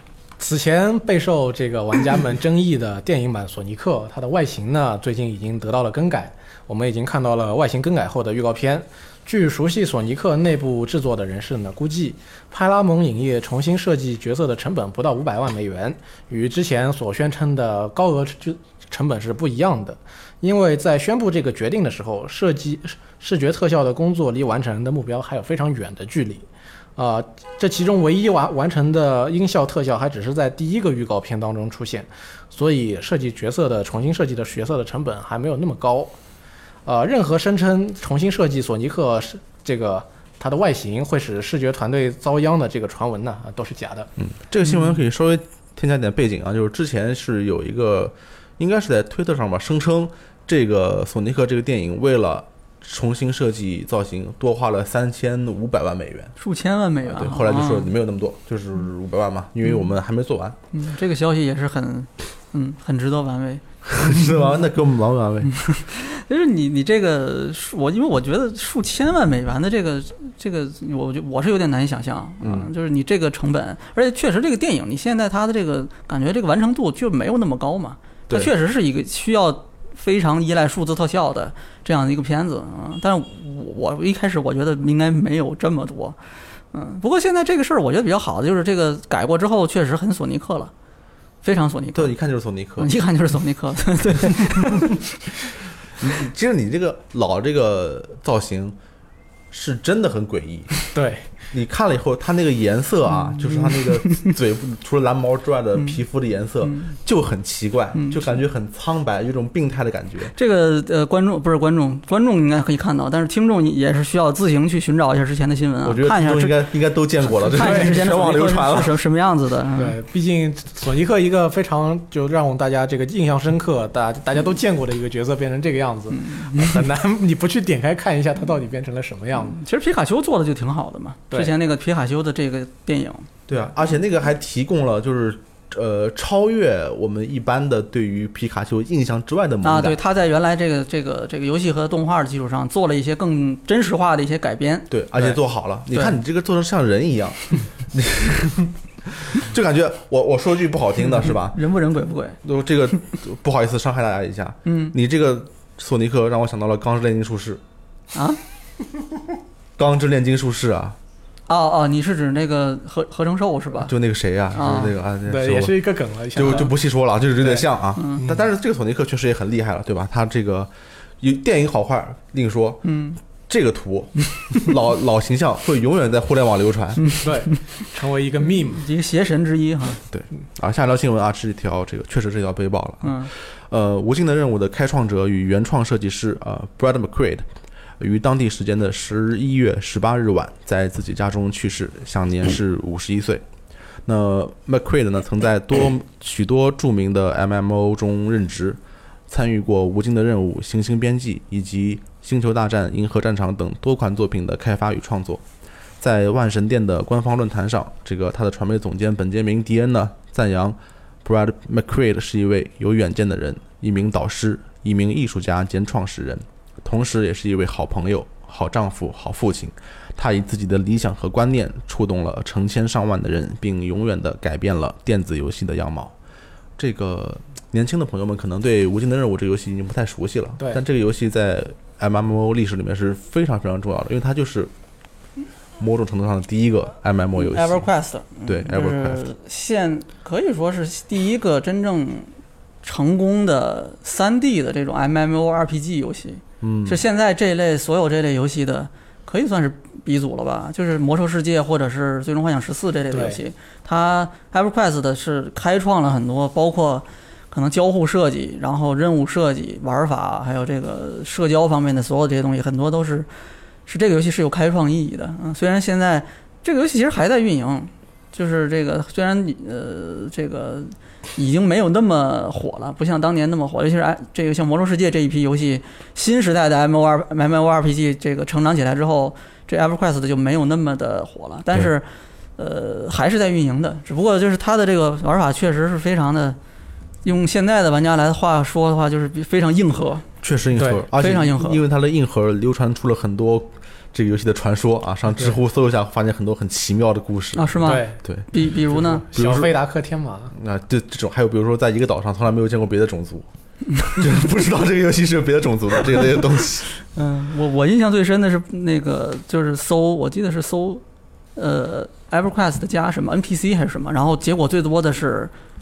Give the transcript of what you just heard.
此前备受这个玩家们争议的电影版《索尼克》，它的外形呢，最近已经得到了更改。我们已经看到了外形更改后的预告片。据熟悉《索尼克》内部制作的人士呢，估计派拉蒙影业重新设计角色的成本不到五百万美元，与之前所宣称的高额制成本是不一样的。因为在宣布这个决定的时候，设计视觉特效的工作离完成的目标还有非常远的距离。啊、这其中唯一完完成的音效特效还只是在第一个预告片当中出现，所以设计角色的重新设计的角色的成本还没有那么高。呃，任何声称重新设计索尼克是这个它的外形会使视觉团队遭殃的这个传闻呢，啊都是假 的。这个新嗯闻可以稍微添加点背景啊，就是之前是有一个，应该是在推特上吧，声称这个《索尼克》这个电影为了重新设计造型，多花了三千五百万美元。数千万美元啊。对，后来就说啊没有那么多，就是五百万嘛，因为我们还没做 完，嗯，这个消息也是很，嗯，很值得玩味。是吧？那给我们玩玩嗯呗。就是你你这个数，我因为我觉得数千万美元的这个这个，我觉我是有点难以想象。啊嗯就是你这个成本，而且确实这个电影，你现在它的这个感觉这个完成度就没有那么高嘛。它对确实是一个需要非常依赖数字特效的这样的一个片子啊。但是我我一开始我觉得应该没有这么多。嗯，不过现在这个事儿，我觉得比较好的就是这个改过之后，确实很索尼克了，非常索尼克对，，一看就是索尼克。 一看就是索尼克。对，其实你这个老这个造型是真的很诡异，对，你看了以后，它那个颜色啊，嗯就是它那个嘴 除了蓝毛之外的皮肤的颜色嗯就很奇怪，就感觉很苍白，有一种病态的感觉。这个呃，观众不是观众，观众应该可以看到，但是听众也是需要自行去寻找一下之前的新闻啊，我觉得看一下都之应该应该都见过了，这 看一下之是前的全网流传是了。什什么样子的。嗯，对，毕竟索尼克一个非常就让大家这个印象深刻，大大家都见过的一个角色变成这个样子，嗯很难 你不去点开看一下它到底变成了什么样子。其实皮卡丘做的就挺好的嘛，对之前那个皮卡丘的这个电影，对啊，而且那个还提供了就是。呃，超越我们一般的对于皮卡丘印象之外的萌感，啊，对，他在原来这个这个这个游戏和动画的基础上做了一些更真实化的一些改编。对，而且对做好了。你对看你这个做成像人一 样， 就感觉我我说句不好 听的是吧？人不人鬼不鬼，就这个不好意思伤害大家一下，嗯你这个索尼克让我想到了《钢之炼金术士》，《啊，钢之炼金术士》啊，哦哦，你是指那个合合成兽是吧？就那个谁呀，啊就是那个啊，那个对，谁也我是一个梗了，一下就就不细说了，就是有对点像啊。嗯但但是这个索尼克确实也很厉害了，对吧？他这个有电影好坏另说，嗯，这个图老老形象会永远在互联网流传。嗯对，成为一个 meme。一个邪神之一哈，啊，下一条新闻啊，是一条这个确实是一条背包了。嗯呃，《无尽的任务》的开创者与原创设计师呃 Brad McCread 于当地时间的十一月十八日晚在自己家中去世，享年是五十一岁。那 McCread 呢，曾在多许多著名的 MMO 中任职，参与过《无尽的任务》《行星编辑》以及《星球大战》《银河战场》等多款作品的开发与创作。在万神殿的官方论坛上，这个他的传媒总监本杰明·迪恩呢赞扬 Brad McCread 是一位有远见的人，一名导师，一名艺术家兼创始人，同时也是一位好朋友、好丈夫、好父亲。他以自己的理想和观念触动了成千上万的人，并永远地改变了电子游戏的样貌。这个年轻的朋友们可能对《无尽的任务》这个游戏已经不太熟悉了，对但这个游戏在 MMO 历史里面是非常非常重要的，因为它就是某种程度上的第一个 MMO 游戏。 ，EverQuest，对就 EverQuest 是现可以说是第一个真正成功的三 D 的这种 MMORPG 游戏，嗯，是现在这类所有这类游戏的可以算是鼻祖了吧？就是《魔兽世界》或者是《最终幻想十四》这类的游戏，它 EverQuest 的是开创了很多，包括可能交互设计，然后任务设计、玩法，还有这个社交方面的所有这些东西，很多都是是这个游戏是有开创意义的。嗯，虽然现在这个游戏其实还在运营。就是这个，虽然呃，这个已经没有那么火了，不像当年那么火，尤其是哎这个像《魔兽世界》这一批游戏，新时代的 M O R M O R P G 这个成长起来之后，这 EverQuest 就没有那么的火了，但是呃还是在运营的，只不过就是它的这个玩法确实是非常的，用现在的玩家来话说的话，就是比非常硬核。确实硬核对，而且非常硬核因为它的硬核流传出了很多这个游戏的传说啊，上知乎搜一下，发现很多很奇妙的故事啊，。是吗？对，对，比比比如呢？？比如小说飞达克天马，那这这种还有比如说，在一个岛上从来没有见过别的种族， 就是不知道这个游戏是有别的种族的这类的东 西。嗯，我我印象最深的是那个就是搜，我记得是搜，呃，EverQuest 加什么 NPC 还是什么，然后结果最多的是